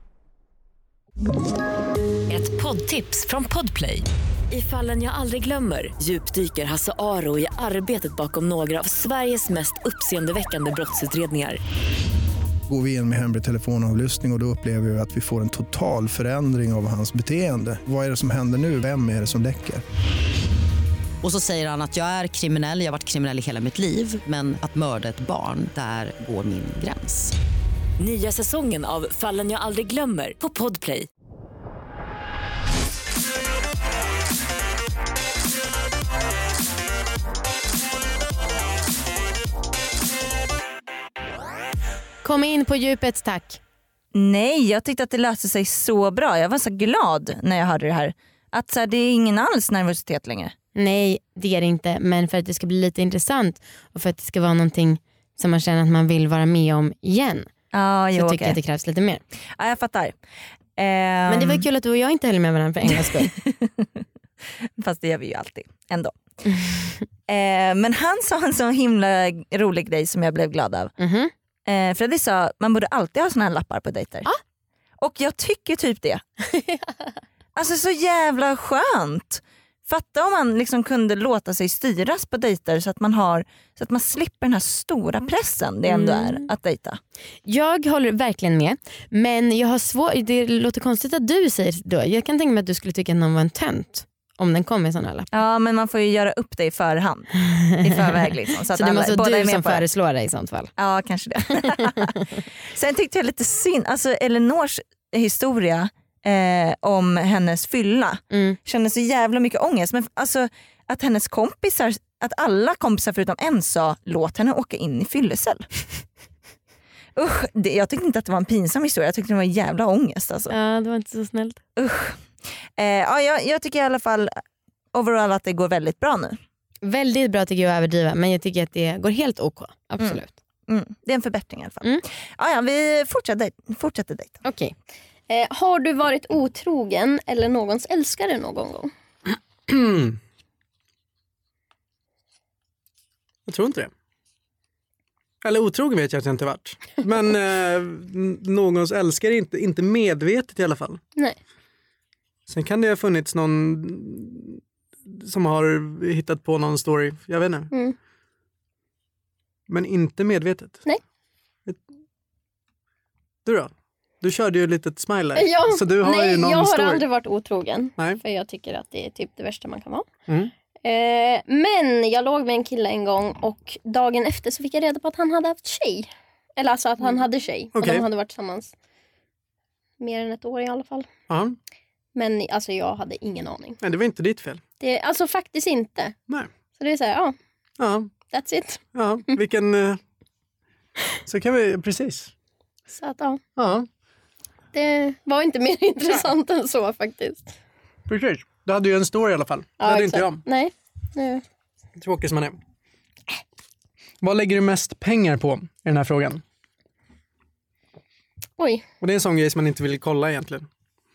Ett poddtips från Podplay. I fallen jag aldrig glömmer djupdyker Hasse Aro i arbetet bakom några av Sveriges mest uppseendeväckande brottsutredningar. Går vi in med hemlig telefonavlyssning och, och då upplever vi att vi får en total förändring av hans beteende. Vad är det som händer nu? Vem är det som läcker? Och så säger han att jag är kriminell, jag har varit kriminell i hela mitt liv men att mörda ett barn, där går min gräns. Nya säsongen av Fallen jag aldrig glömmer på Podplay. Kom in på djupet tack. Nej, jag tyckte att det löste sig så bra. Jag var så glad när jag hörde det här. Att så här, det är ingen alls nervositet längre. Nej det är det inte men för att det ska bli lite intressant och för att det ska vara någonting som man känner att man vill vara med om igen Ja, jo, så tycker jag okej. att det krävs lite mer. ja, jag fattar. Men det var Ehm, kul att du och jag inte höll med varandra för en gångs skull. Ehm, Fast det gör vi ju alltid ändå. eh, men han sa en så himla rolig grej som jag blev glad av. Mhm. Eh, Freddy sa man borde alltid ha såna här lappar på dejter. Och jag tycker typ det. alltså så jävla skönt. Fatta om man liksom kunde låta sig styras på dejter så att man, har, så att man slipper den här Mm. stora pressen det ändå är att dejta. Jag håller verkligen med. Men jag har svårt, det låter konstigt att du säger då. Jag kan tänka mig att du skulle tycka att någon var en tönt om den kom med sådana lappar. Ja men man får ju göra upp det i förhand. I förväg liksom. Så, att Så det alla- måste båda vara är du med som på det. föreslår det i sånt fall. Ja, kanske det. Sen tyckte jag lite synd, alltså Elinors historia eh, om hennes fylla Mm. kände så jävla mycket ångest. Men alltså att hennes kompisar, att alla kompisar förutom en sa låt henne åka in i fyllecell. Usch, det, jag tyckte inte att det var en pinsam historia, jag tyckte det var en jävla ångest alltså. Ja, det var inte så snällt. Eh, ja, jag, jag tycker i alla fall overall att det går väldigt bra nu. Väldigt bra tycker jag att överdriva men jag tycker att det går helt OK. Absolut. Mm, det är en förbättring i alla fall. Mm. Ja, ja, vi fortsätter, fortsätter dejta. Okej. Eh, har du varit otrogen eller någons älskare någon gång? Jag tror inte det. Eller otrogen vet jag att jag inte varit. Men eh, n- någons älskare är inte, inte medvetet i alla fall. Nej. Sen kan det ha funnits någon som har hittat på någon story. Jag vet inte. Mm. Men inte medvetet. Nej. Du då? Du körde ju ett litet smile där. Jag, Så du har nej, ju någon jag har story. aldrig varit otrogen. Nej. För jag tycker att det är typ det värsta man kan vara. Mm. Eh, men jag låg med en kille en gång och dagen efter så fick jag reda på att han hade haft tjej. Eller alltså att han hade tjej. Och Okej. de hade varit tillsammans mer än ett år i alla fall. Ja, Men alltså jag hade ingen aning. Nej, det var inte ditt fel. Det, alltså faktiskt inte. Nej. Så det är så här, ja, Ja, that's it. ja vilken... eh, Så kan vi... Precis. Så att ja, Ja, det var inte mer intressant än så faktiskt. precis. Du hade ju en story i alla fall. Ja, det hade exakt. inte jag. Nej. Nu. Tråkig som man är. Vad lägger du mest pengar på i den här frågan? Oj. Och det är en sån grej som man inte vill kolla egentligen.